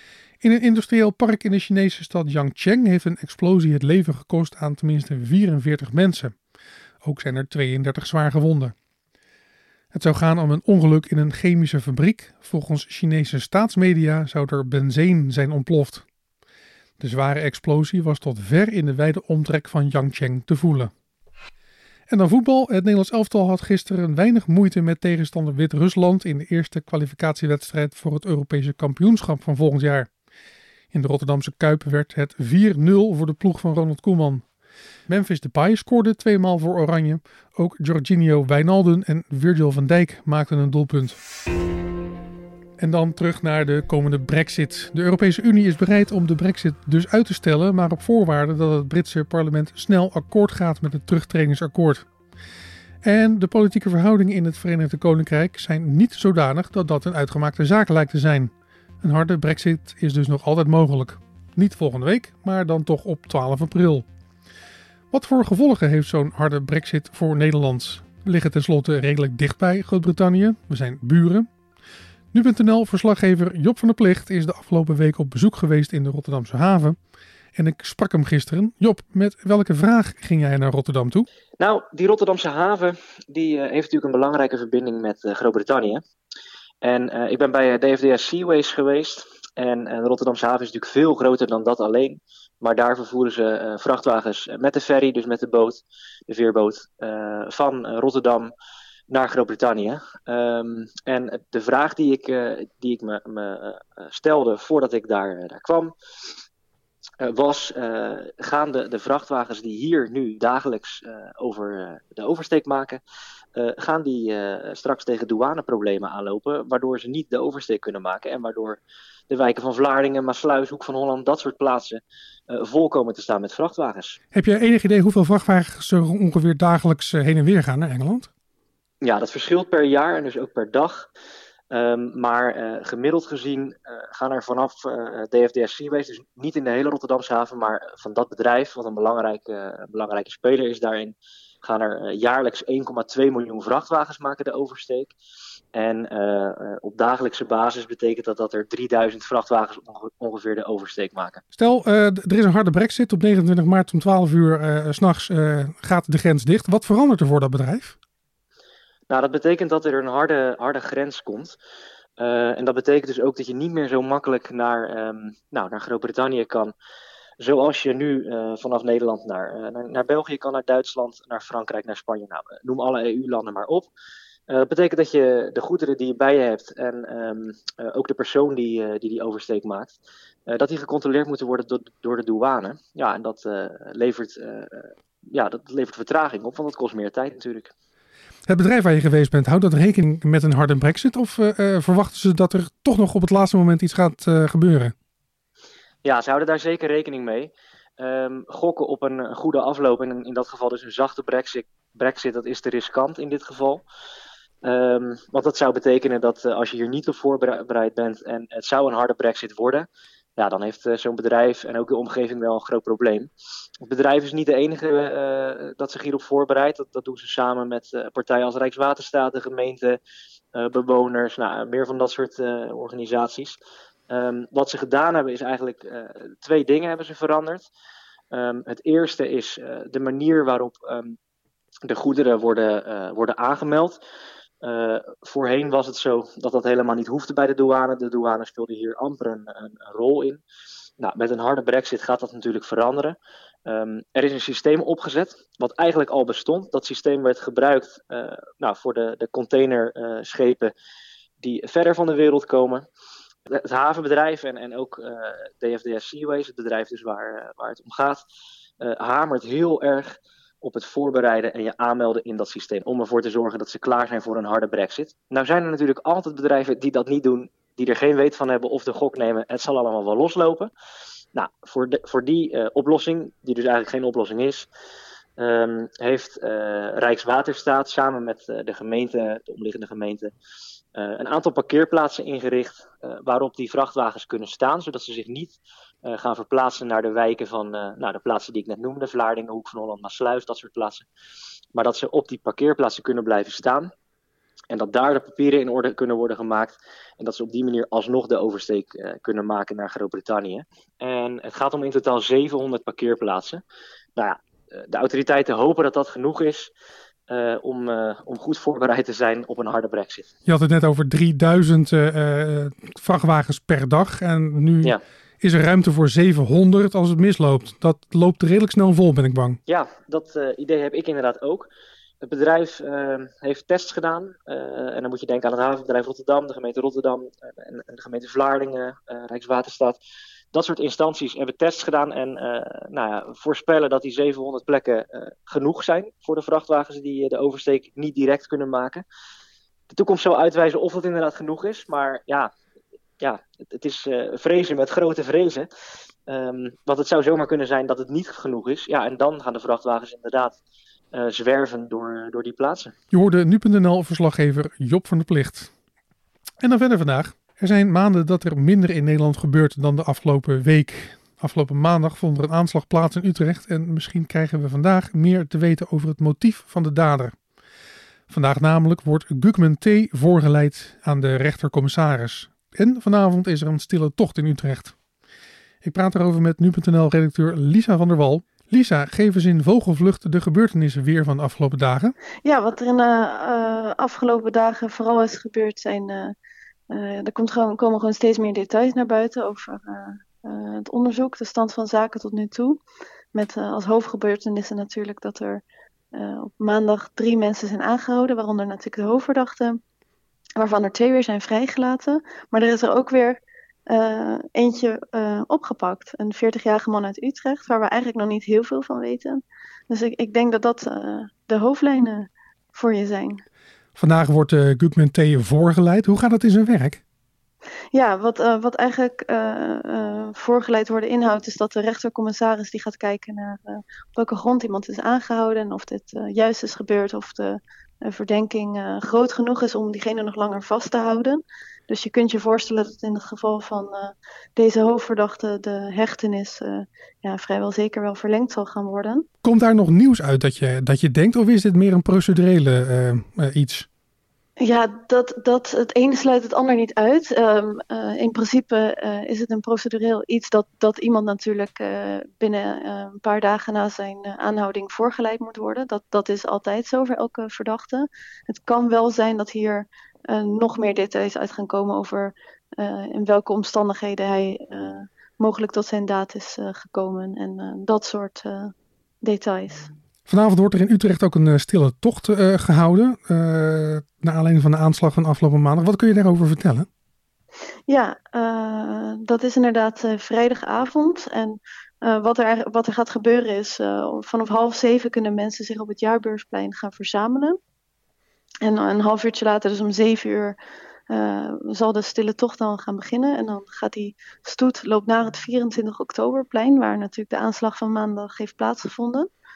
In een industrieel park in de Chinese stad Yangcheng heeft een explosie het leven gekost aan tenminste 44 mensen. Ook zijn er 32 zwaar gewonden. Het zou gaan om een ongeluk in een chemische fabriek. Volgens Chinese staatsmedia zou er benzine zijn ontploft. De zware explosie was tot ver in de wijde omtrek van Yangcheng te voelen. En dan voetbal. Het Nederlands elftal had gisteren weinig moeite met tegenstander Wit-Rusland in de eerste kwalificatiewedstrijd voor het Europese kampioenschap van volgend jaar. In de Rotterdamse Kuip werd het 4-0 voor de ploeg van Ronald Koeman. Memphis Depay scoorde tweemaal voor Oranje. Ook Jorginho Wijnaldum en Virgil van Dijk maakten een doelpunt. En dan terug naar de komende Brexit. De Europese Unie is bereid om de Brexit dus uit te stellen, maar op voorwaarde dat het Britse parlement snel akkoord gaat met het terugtredingsakkoord. En de politieke verhoudingen in het Verenigd Koninkrijk zijn niet zodanig dat dat een uitgemaakte zaak lijkt te zijn. Een harde brexit is dus nog altijd mogelijk. Niet volgende week, maar dan toch op 12 april. Wat voor gevolgen heeft zo'n harde brexit voor Nederland? We liggen tenslotte redelijk dichtbij Groot-Brittannië. We zijn buren. Nu.nl-verslaggever Job van der Plicht is de afgelopen week op bezoek geweest in de Rotterdamse haven. En ik sprak hem gisteren. Job, met welke vraag ging jij naar Rotterdam toe? Nou, die Rotterdamse haven die, uh, heeft natuurlijk een belangrijke verbinding met uh, Groot-Brittannië. En uh, ik ben bij DFDS Seaways geweest. En de Rotterdamse haven is natuurlijk veel groter dan dat alleen. Maar daar vervoeren ze vrachtwagens met de ferry, dus met de boot, de veerboot, van Rotterdam naar Groot-Brittannië. Um, en de vraag die ik, die ik me, me stelde voordat ik daar, daar kwam, was: gaan de, de vrachtwagens die hier nu dagelijks over de oversteek maken, gaan die straks tegen douaneproblemen aanlopen, waardoor ze niet de oversteek kunnen maken en waardoor de wijken van Vlaardingen, Maasluis, Hoek van Holland, dat soort plaatsen vol komen te staan met vrachtwagens. Heb je enig idee hoeveel vrachtwagens er ongeveer dagelijks heen en weer gaan naar Engeland? Ja, dat verschilt per jaar en dus ook per dag. Um, maar uh, gemiddeld gezien gaan er vanaf DFDS Seaways, dus niet in de hele Rotterdamse haven, maar van dat bedrijf, wat een belangrijke, belangrijke speler is daarin, gaan er jaarlijks 1,2 miljoen vrachtwagens maken de oversteek. En op dagelijkse basis betekent dat dat er 3000 vrachtwagens ongeveer de oversteek maken. Stel, er is een harde brexit. Op 29 maart om 12 uur uh, s'nachts gaat de grens dicht. Wat verandert er voor dat bedrijf? Nou, dat betekent dat er een harde, harde grens komt. en dat betekent dus ook dat je niet meer zo makkelijk naar, ehm, nou, naar Groot-Brittannië kan. Zoals je nu vanaf Nederland naar, naar, naar, België kan, naar Duitsland, naar Frankrijk, naar Spanje. Nou, noem alle EU-landen maar op. dat betekent dat je de goederen die je bij je hebt en ehm, ook de persoon die, die die oversteek maakt, dat die gecontroleerd moeten worden door de douane. Ja, en dat levert ja, dat levert vertraging op, want dat kost meer tijd natuurlijk. Het bedrijf waar je geweest bent, houdt dat rekening met een harde brexit? Of uh, verwachten ze dat er toch nog op het laatste moment iets gaat uh, gebeuren? Ja, ze houden daar zeker rekening mee. Um, gokken op een, goede afloop, en in dat geval dus een zachte brexit, brexit dat is te riskant in dit geval. Um, want dat zou betekenen dat als je hier niet op voorbereid bent en het zou een harde brexit worden, ja, dan heeft uh, zo'n bedrijf en ook de omgeving wel een groot probleem. Het bedrijf is niet de enige uh, dat zich hierop voorbereidt. Dat, doen ze samen met partijen als Rijkswaterstaat, de gemeente, bewoners, nou, meer van dat soort organisaties. Um, wat ze gedaan hebben is eigenlijk twee dingen hebben ze veranderd. Um, het eerste is de manier waarop um, de goederen worden, worden aangemeld. Uh, voorheen was het zo dat dat helemaal niet hoefde bij de douane. De douane speelde hier amper een, rol in. Nou, met een harde brexit gaat dat natuurlijk veranderen. Um, er is een systeem opgezet, wat eigenlijk al bestond. Dat systeem werd gebruikt uh, nou, voor de, de containerschepen uh, die verder van de wereld komen. Het havenbedrijf en, en ook DFDS Seaways, het bedrijf dus waar, waar het om gaat, hamert heel erg op het voorbereiden en je aanmelden in dat systeem. Om ervoor te zorgen dat ze klaar zijn voor een harde brexit. Nou zijn er natuurlijk altijd bedrijven die dat niet doen, die er geen weet van hebben of de gok nemen. Het zal allemaal wel loslopen. Nou, voor, de, voor die uh, oplossing, die dus eigenlijk geen oplossing is, um, heeft uh, Rijkswaterstaat samen met uh, de gemeente, de omliggende gemeente, een aantal parkeerplaatsen ingericht waarop die vrachtwagens kunnen staan, zodat ze zich niet gaan verplaatsen naar de wijken van uh, nou, de plaatsen die ik net noemde, Vlaardingen, Hoek van Holland, Maasluis, dat soort plaatsen. Maar dat ze op die parkeerplaatsen kunnen blijven staan. En dat daar de papieren in orde kunnen worden gemaakt. En dat ze op die manier alsnog de oversteek uh, kunnen maken naar Groot-Brittannië. En het gaat om in totaal 700 parkeerplaatsen. Nou ja, de autoriteiten hopen dat dat genoeg is. Uh, om, uh, om goed voorbereid te zijn op een harde brexit. Je had het net over 3000 uh, vrachtwagens per dag. En nu ja is er ruimte voor 700 als het misloopt. Dat loopt redelijk snel vol, ben ik bang. Ja, dat uh, idee heb ik inderdaad ook. Het bedrijf uh, heeft tests gedaan. Uh, en dan moet je denken aan het havenbedrijf Rotterdam, de gemeente Rotterdam en, en de gemeente Vlaardingen, Rijkswaterstaat. Dat soort instanties hebben tests gedaan en nou ja, voorspellen dat die 700 plekken genoeg zijn voor de vrachtwagens die de oversteek niet direct kunnen maken. De toekomst zal uitwijzen of dat inderdaad genoeg is. Maar ja, ja, het, is uh, vrezen met grote vrezen. Um, want het zou zomaar kunnen zijn dat het niet genoeg is. Ja, en dan gaan de vrachtwagens inderdaad uh, zwerven door, door die plaatsen. Je hoorde nu.nl-verslaggever Job van der Plicht. En dan verder vandaag. Er zijn maanden dat er minder in Nederland gebeurt dan de afgelopen week. Afgelopen maandag vond er een aanslag plaats in Utrecht en misschien krijgen we vandaag meer te weten over het motief van de dader. Vandaag namelijk wordt Gugman T. voorgeleid aan de rechtercommissaris. En vanavond is er een stille tocht in Utrecht. Ik praat erover met nu.nl-redacteur Lisa van der Wal. Lisa, geef eens in vogelvlucht de gebeurtenissen weer van de afgelopen dagen. Ja, wat er in de uh, afgelopen dagen vooral is gebeurd zijn... Uh, er komt gewoon, komen gewoon steeds meer details naar buiten over het onderzoek, de stand van zaken tot nu toe. Met als hoofdgebeurtenissen natuurlijk dat er op maandag drie mensen zijn aangehouden, waaronder natuurlijk de hoofdverdachte waarvan er twee weer zijn vrijgelaten. Maar er is er ook weer uh, eentje uh, opgepakt. Een 40-jarige man uit Utrecht, waar we eigenlijk nog niet heel veel van weten. Dus ik, ik denk dat dat uh, de hoofdlijnen voor je zijn. Vandaag wordt uh, Gugman T. voorgeleid. Hoe gaat dat in zijn werk? Ja, wat, uh, wat eigenlijk uh, uh, voorgeleid worden inhoudt, is dat de rechtercommissaris die gaat kijken naar op welke grond iemand is aangehouden en of dit juist is gebeurd of de verdenking groot genoeg is om diegene nog langer vast te houden. Dus je kunt je voorstellen dat in het geval van deze hoofdverdachte de hechtenis ja, vrijwel zeker wel verlengd zal gaan worden. Komt daar nog nieuws uit dat je, dat je denkt, of is dit meer een procedurele iets? Ja, dat, dat, het ene sluit het ander niet uit. Um, uh, in principe uh, is het een procedureel iets dat, dat iemand natuurlijk uh, binnen een paar dagen na zijn aanhouding voorgeleid moet worden. Dat, dat is altijd zo voor elke verdachte. Het kan wel zijn dat hier nog meer details uit gaan komen over in welke omstandigheden hij mogelijk tot zijn daad is gekomen en dat soort details. Vanavond wordt er in Utrecht ook een stille tocht gehouden. naar aanleiding van de aanslag van afgelopen maandag. Wat kun je daarover vertellen? Ja, uh, dat is inderdaad uh, vrijdagavond. En uh, wat, er, wat er gaat gebeuren is, vanaf half zeven kunnen mensen zich op het jaarbeursplein gaan verzamelen. En een half uurtje later, dus om zeven uur, zal de stille tocht dan gaan beginnen. En dan gaat die stoet loopt naar het 24 oktoberplein, waar natuurlijk de aanslag van maandag heeft plaatsgevonden.